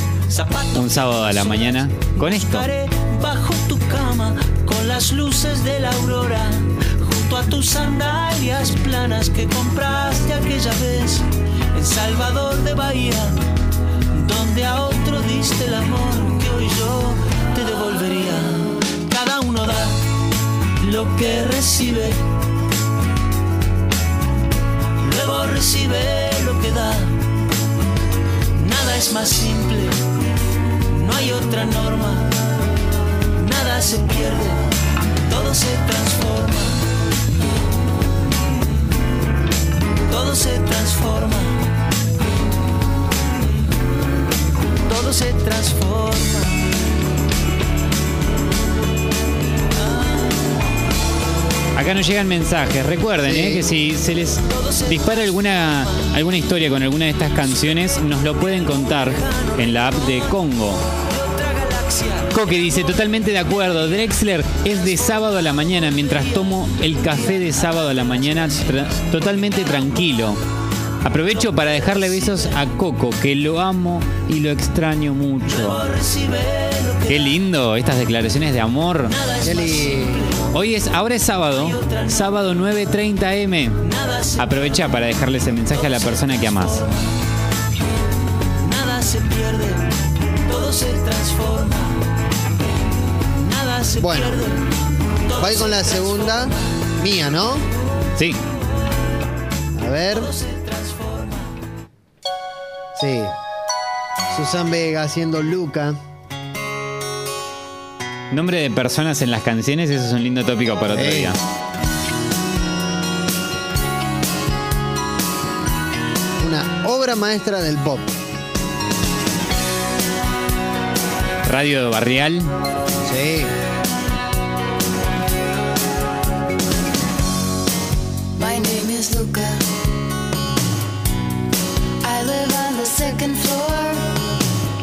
un sábado a la mañana con esto. Bajo tu cama con las luces de la aurora, a tus sandalias planas que compraste aquella vez en Salvador de Bahía, donde a otro diste el amor que hoy yo te devolvería. Cada uno da lo que recibe, recibe lo que da. Nada es más simple no hay otra norma, nada se pierde, todo se transforma, todo se transforma, todo se transforma. Acá nos llegan mensajes. Recuerden Sí. eh, que si se les dispara alguna, alguna historia con alguna de estas canciones, nos lo pueden contar en la app de Congo. Coque dice, totalmente de acuerdo, Drexler es de sábado a la mañana mientras tomo el café de sábado a la mañana tra- totalmente tranquilo. Aprovecho para dejarle besos a Coco, que lo amo y lo extraño mucho. Qué lindo estas declaraciones de amor. Qué lindo. Hoy es, ahora es sábado, sábado 9.30 M. Aprovecha para dejarle ese mensaje a la persona que amas. nada se pierde, todo se transforma, nada se Bueno. Voy con la segunda. Mía, ¿no? Sí, A ver. se transforma. Sí. Susan Vega haciendo Luca. Nombre de personas en las canciones, eso es un lindo tópico para otro día. Una obra maestra del pop. Radio Barrial, Sí. My name is Luca. I live on the second floor.